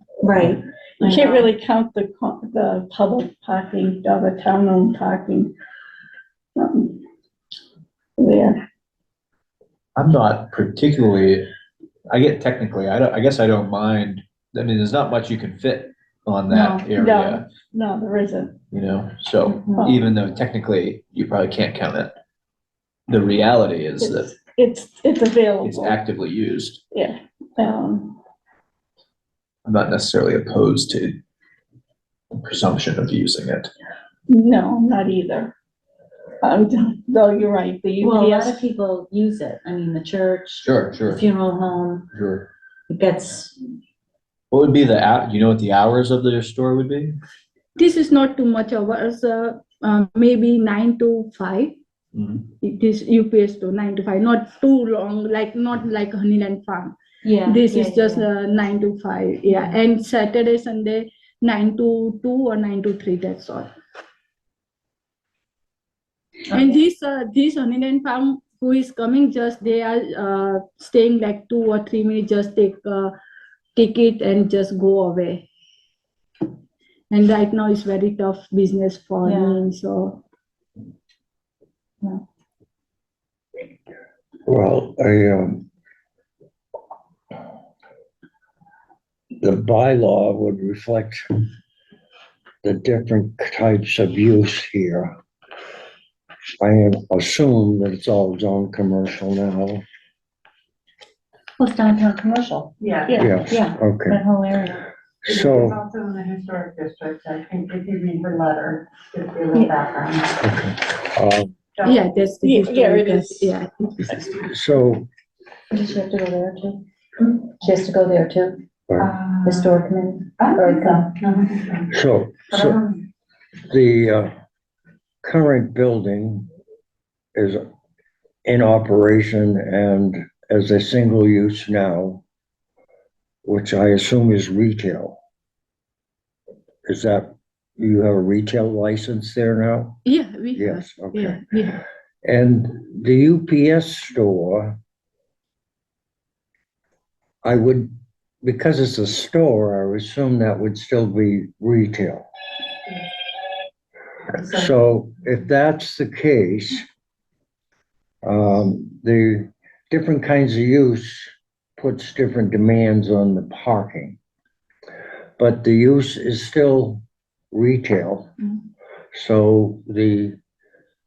Right. You can't really count the, co- the public parking, or the town-owned parking. um, There, I'm not particularly, I get technically, I don't, I guess I don't mind. I mean, there's not much you can fit on that area, no. no, there isn't. you know, so No. even though technically you probably can't count it. The reality is that It's, it's it's it's available, actively used. yeah. Um, I'm not necessarily opposed to the presumption of using it. no, not either. Um, though you're right, the Well, a lot of UPS, people use it. I mean, the church, Sure, the sure, funeral home, sure. it gets, What would be the, hou- you know what the hours of the store would be? This is not too much hours, uh, uh, maybe nine to five. Mm-hmm. This UPS store, nine to five, not too long, like, not like Honeyland Farm. yeah. This yeah, is just yeah. uh, nine to five, yeah, and Saturday, Sunday, nine to two or nine to three, that's all. And Okay. this, uh, this Honeyland Farm, who is coming, just they are, uh, staying like two or three minutes, just take, uh, ticket and just go away. And right now it's very tough business for Yeah. me, so, Well, I, um, the bylaw would reflect the different types of use here. I assume that it's all zone commercial now. Well, it's downtown commercial, Yeah. Yeah. Yes, yeah, okay. that whole area. It's So, also in the historic district, I think if you read her letter, it's really background. um, yeah, that's. the Yeah, history, yeah, it that's- is. Yeah, so, Does she have to go there too? She has to go there too, uh, the store committee? Uh, I don't think so. uh, No, I think so. so, But I so don't- the, uh, current building is in operation and as a single use now, which I assume is retail. Is that, you have a retail license there now? yeah, we have, Yes, yeah, okay. we have. And the UPS store, I would, because it's a store, I would assume that would still be retail. So if that's the case, um, the different kinds of use puts different demands on the parking. But the use is still retail. Mm. So the